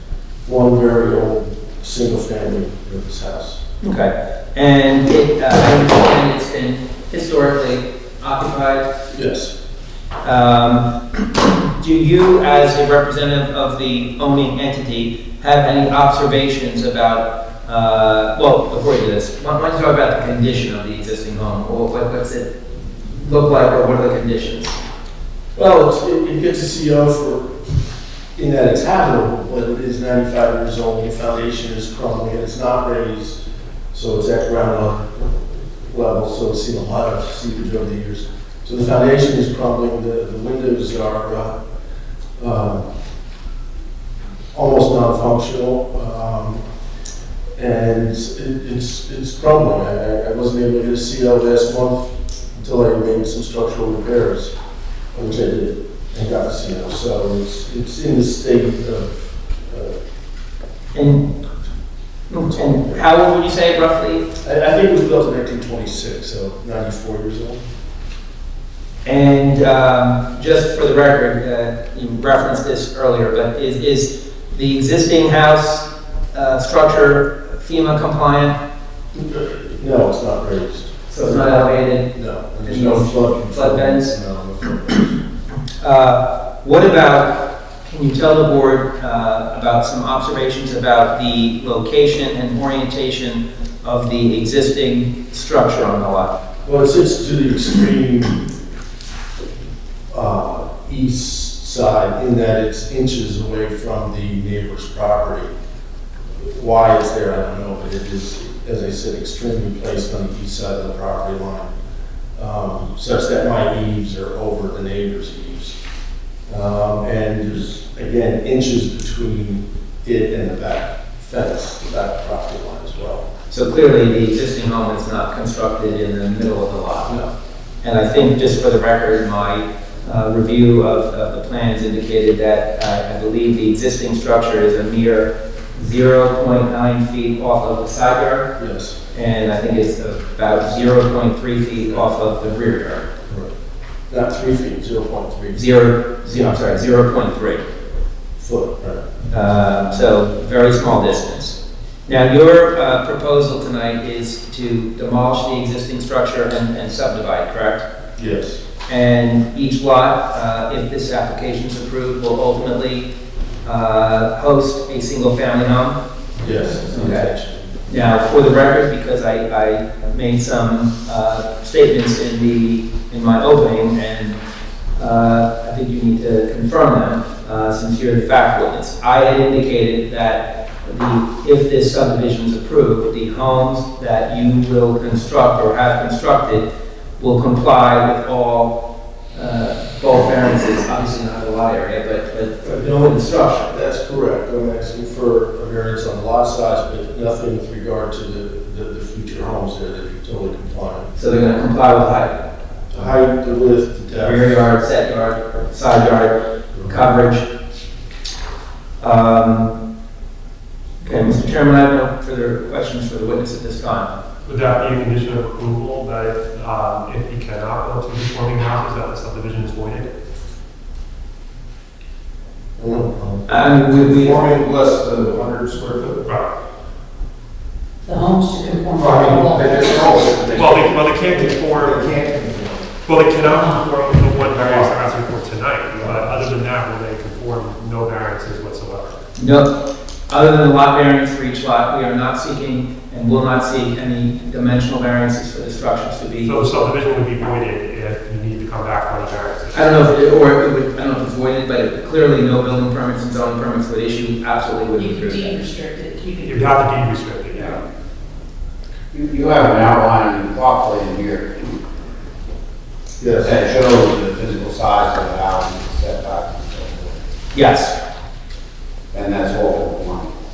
one very old, single-family this house. Okay. And it, uh, I understand it's been historically occupied. Yes. Um, Do you, as a representative of the owning entity, have any observations about, uh, well, before you do this, why why don't you talk about the condition of the existing home? Or what- what's it look like, or what are the conditions? Well, it's- it, it gets a CO for, in that it's habitable, but it is ninety-five years old, the foundation is crumbling, and it's not raised, so it's at ground level, so it's seen a lot of seepage over the years. So the foundation is crumbling, the, the windows are, uh, um, almost non-functional, um, and it- it's, it's crumbling. I, I- I wasn't able to get a CO last month until I made some structural repairs which I did, and got the CO. So it's, it's in the state of, uh, And, and how old would you say roughly? I, I think it was built in 1926, so 94 years old. And um, just for the record, uh, you referenced this earlier, but is, is the existing house uh, structure FEMA compliant? No, it's not raised. So it's not elevated? No, and there's no flood. control. Flood vents? No, no flood vents. Uh, What about, can you tell the board uh, about some observations about the location and orientation of the existing structure on the lot? Well, it sits to the extreme uh, east side in that it's inches away from the neighbor's property. Why it's there, I don't know, but it is, as I said, extremely placed on the east side of the property line, um, such that my eaves are over the neighbor's eaves. Um, And there's, again, inches between it and the back fence, the back property line as well. So clearly, the existing home is not constructed in the middle of the lot. No. And I think, just for the record, my uh, review of, of the plans indicated that uh, I believe the existing structure is a mere 0.9 feet off of the side yard, Yes. and I think it's about 0.3 feet off of the rear yard. correct. Not three feet, 0.3 feet. Zero, zero, I'm sorry, zero point three. foot, right? Uh, so very small distance. Now, your, uh, proposal tonight is to demolish the existing structure and, and subdivide, correct? Yes. And each lot, uh, if this application is approved, will ultimately, uh, host a single-family home? Yes. it's an Okay. intention. Now, for the record, because I, I made some uh, statements in the, in my opening, and uh, I think you need to confirm them, uh, since you're the fact witness. I had indicated that the, if this subdivision is approved, the homes that you will construct or have constructed will comply with all, uh, bulk variances, obviously not the lot area, but, but But No instruction, that's correct. I'm asking for a variance on lot size, but nothing with regard to the, the, the future homes there that are totally compliant. so they're gonna comply with height, The height, the width, the rear depth. yard, set yard, side yard, coverage. Um, Okay, Mr. Chairman, I have no further questions for the witness at this time. Would that be a condition of approval that if, um, if he cannot build two conforming houses, that the subdivision is voided? Mm, mm. I mean, we, we, Forming less than 100 square foot. Right. The homes to conform. to Well, I the mean, law. they just told us that they. Well, they, well, they can't Or conform, they can't conform. well, they cannot conform with the one variance they're asking for tonight, but other than that, will they conform no variances whatsoever? no, other than the lot variance for each lot, we are not seeking and will not seek any dimensional variances for the structures to be. So the subdivision would be voided if you need to come back for any variances. I don't know if, it- or it would, I don't know if it's voided, but clearly no building permits and zoning permits would issue, absolutely You wouldn't can approve that. de-restrict it, you You'd can, have to be restricted, yeah. You, you have an outline and plot plan here Yes. that shows the physical size of the house and the setbacks and so forth. Yes, And that's all we want.